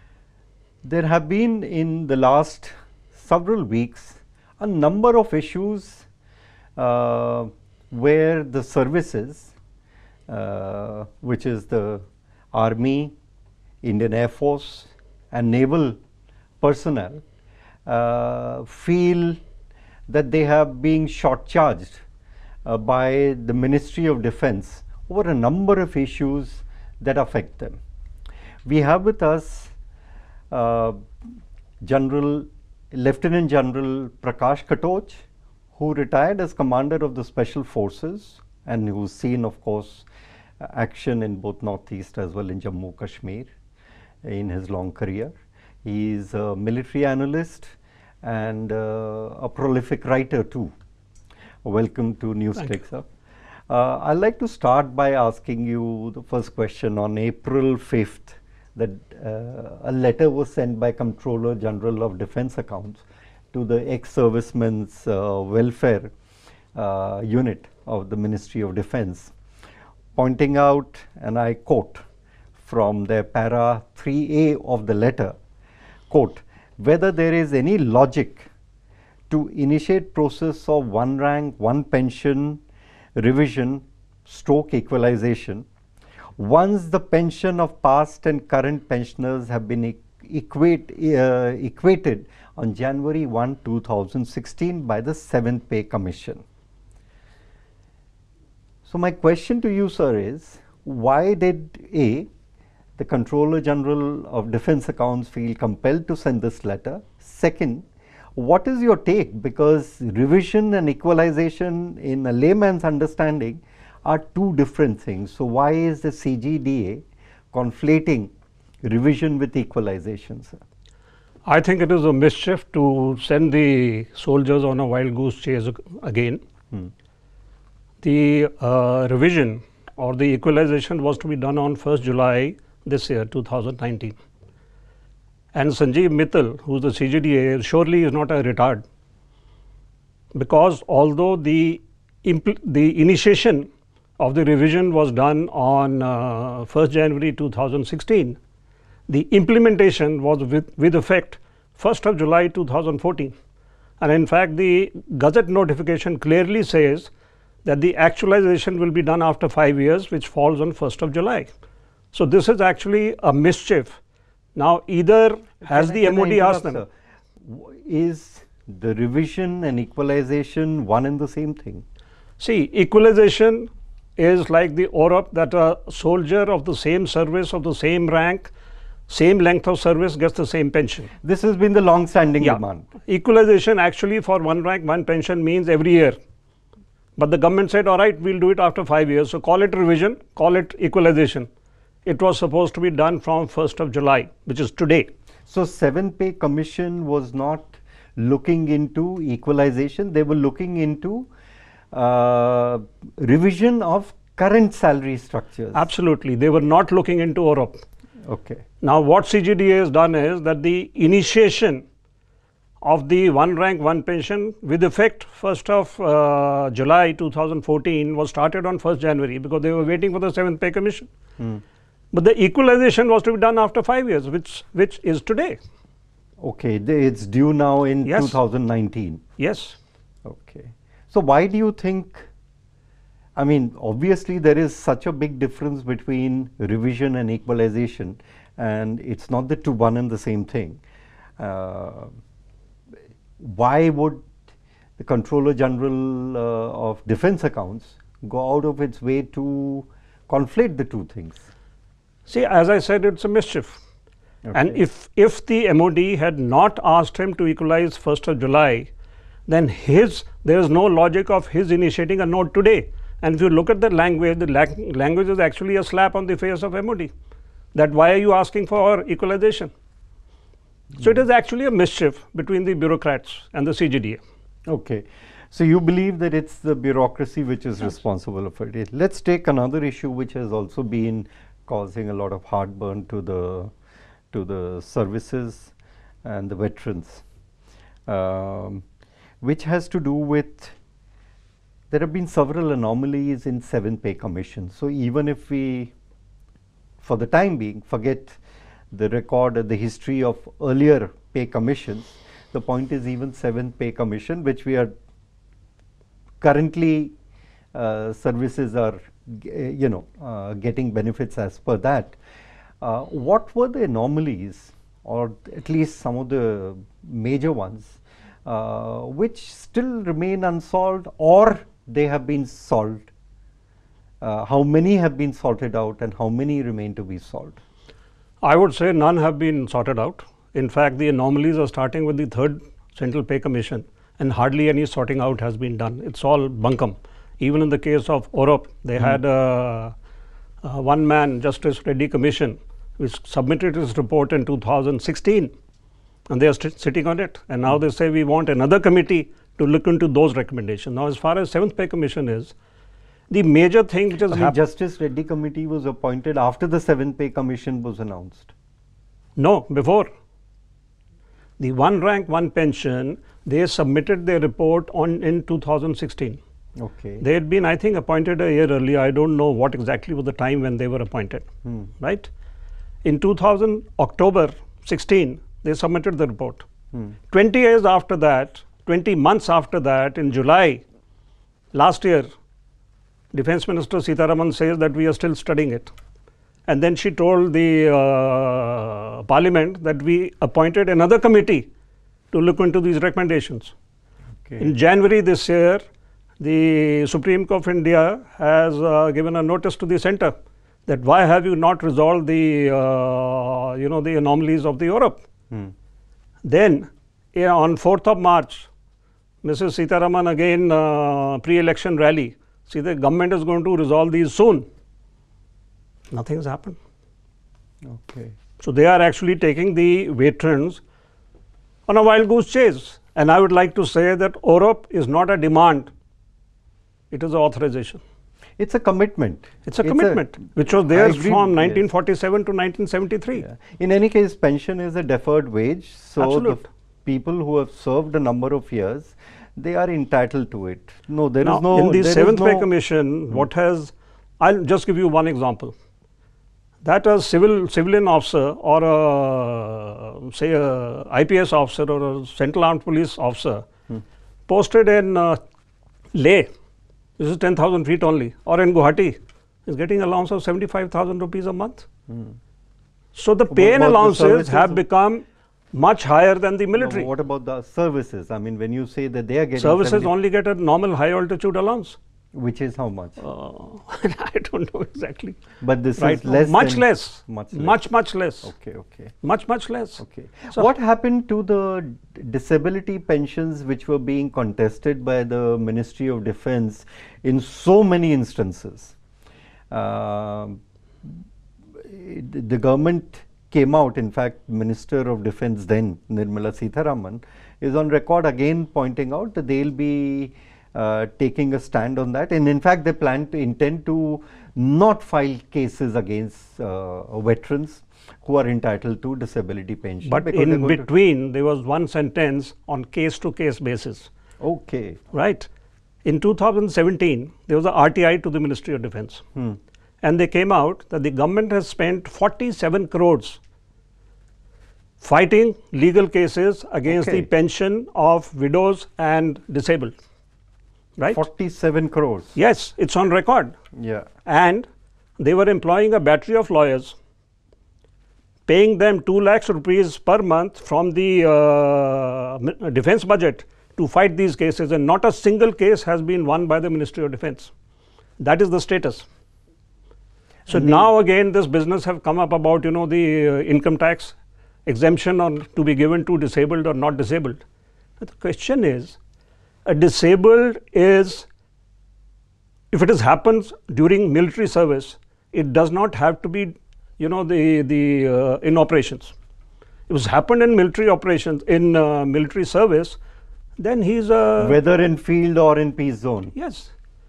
There have been in the last several weeks a number of issues uh, where the services, uh, which is the Army, Indian Air Force, and naval personnel, uh, feel that they have been short charged uh, by the Ministry of Defense over a number of issues that affect them. We have with us uh, General Lieutenant General Prakash Katoch, who retired as commander of the Special Forces and who's seen, of course, action in both Northeast as well in Jammu Kashmir in his long career. He is a military analyst and uh, a prolific writer too. Welcome to NewsClick, sir. Uh, I'd like to start by asking you the first question. On April 5th, that uh, a letter was sent by Comptroller General of Defense Accounts to the ex-servicemen's uh, welfare uh, unit of the Ministry of Defense, pointing out, and I quote from their para 3A of the letter, quote, whether there is any logic to initiate process of one rank, one pension revision stroke equalization once the pension of past and current pensioners have been equate, uh, equated on January 1, 2016 by the 7th Pay Commission. So, my question to you sir is why did A the Controller General of Defense Accounts feel compelled to send this letter? Second, what is your take? Because revision and equalization in a layman's understanding are two different things. So, why is the CGDA conflating revision with equalization, sir? I think it is a mischief to send the soldiers on a wild goose chase again. Hmm. The uh, revision or the equalization was to be done on 1st July this year 2019. And Sanjeev Mittal, who is the CGDA, surely is not a retard because although the, the initiation of the revision was done on uh, 1st January 2016, the implementation was with, with effect 1st of July 2014. And in fact, the Gazette notification clearly says that the actualization will be done after 5 years, which falls on 1st of July. So, this is actually a mischief. Now, either has can the I, MOD asked them. Sir, is the revision and equalization one and the same thing? See, equalization is like the OROP that a soldier of the same service of the same rank, same length of service gets the same pension. This has been the long standing yeah. demand. Equalization actually for one rank, one pension means every year. But the government said, all right, we'll do it after five years. So call it revision, call it equalization. It was supposed to be done from 1st of July, which is today. So 7 pay commission was not looking into equalization, they were looking into uh, revision of current salary structures. Absolutely. They were not looking into OROP. Okay. Now, what CGDA has done is that the initiation of the one rank one pension with effect 1st of uh, July 2014 was started on 1st January because they were waiting for the 7th pay commission. Hmm. But the equalization was to be done after 5 years which which is today. Okay, it's due now in yes. 2019. Yes. Okay. So, why do you think, I mean, obviously there is such a big difference between revision and equalization and it's not the two one and the same thing. Uh, why would the Controller General uh, of Defense Accounts go out of its way to conflate the two things? See, as I said, it's a mischief. Okay. And if, if the MOD had not asked him to equalize 1st of July, then his there is no logic of his initiating a note today. And if you look at the language, the language is actually a slap on the face of MOD. That why are you asking for equalization? So it is actually a mischief between the bureaucrats and the CGDA. Okay. So you believe that it's the bureaucracy which is yes. responsible for it. Let's take another issue which has also been causing a lot of heartburn to the to the services and the veterans. Um, which has to do with there have been several anomalies in 7 pay commission. So, even if we for the time being, forget the record or the history of earlier pay commissions. The point is even seventh pay commission, which we are currently uh, services are, you know, uh, getting benefits as per that. Uh, what were the anomalies, or at least some of the major ones, uh, which still remain unsolved, or they have been solved? Uh, how many have been sorted out, and how many remain to be solved? I would say none have been sorted out. In fact, the anomalies are starting with the third Central Pay Commission, and hardly any sorting out has been done. It's all bunkum. Even in the case of OROP, they hmm. had a, a one man Justice Reddy Commission which submitted its report in 2016 and they are st- sitting on it. And now hmm. they say we want another committee to look into those recommendations. Now, as far as Seventh Pay Commission is, the major thing which has The happened. Justice Reddy Committee was appointed after the seventh pay commission was announced. No, before. The one rank, one pension, they submitted their report on in 2016. Okay. They had been, I think, appointed a year earlier. I don't know what exactly was the time when they were appointed. Hmm. Right? In 2000, October 16, they submitted the report. Hmm. 20 years after that, 20 months after that, in July last year, Defense Minister Sitharaman says that we are still studying it. And then she told the uh, Parliament that we appointed another committee to look into these recommendations. Okay. In January this year, the Supreme Court of India has uh, given a notice to the centre that why have you not resolved the uh, you know the anomalies of the OROP. Hmm. Then yeah, on 4th of March, Mrs. Sitharaman again uh, pre-election rally. See, the government is going to resolve these soon. Nothing has happened. Okay. So they are actually taking the veterans on a wild goose chase. And I would like to say that OROP is not a demand, it is an authorization. It's a commitment. It's a commitment which was there from yes. 1947 to 1973. Yeah. In any case, pension is a deferred wage. So the people who have served a number of years, they are entitled to it. No, there is now, no. in the is seventh pay no- commission, what has I'll just give you one example. That a civil civilian officer or a say a IPS officer or a central armed police officer posted in uh, Leh, this is ten thousand feet only, or in Guwahati, is getting allowance of seventy five thousand rupees a month. Hmm. So the pay and allowances have become much higher than the No, military. what about the services? I mean, when you say that they are getting Services only get a normal high altitude allowance. Which is how much? Uh, I don't know exactly. but this right is less. much less. Much less. Much, much less. Okay, okay. Much, much less. Okay. So- what happened to the disability pensions which were being contested by the Ministry of Defense in so many instances? It- the government came out, in fact, Minister of Defense then, Nirmala Sitharaman, is on record again pointing out that they'll be uh, taking a stand on that. And in fact, they plan to intend to not file cases against uh, veterans who are entitled to disability pension. But in between, there was one sentence on case to case basis. Okay. Right? In 2017, there was a RTI to the Ministry of Defense. Hmm. And they came out that the government has spent 47 crores fighting legal cases against Okay. the pension of widows and disabled. Right? 47 crores. Yes, it's on record. Yeah. and they were employing a battery of lawyers, paying them 2 lakhs rupees per month from the uh, defense budget to fight these cases, and not a single case has been won by the Ministry of Defense. That is the status. So And now again, this business have come up about you know the uh, income tax exemption on to be given to disabled or not disabled. But the question is, a disabled is if it has happens during military service, it does not have to be, you know, the the uh, in operations. If it was happened in military operations in uh, military service, then he's a Whether in field or in peace zone. yes.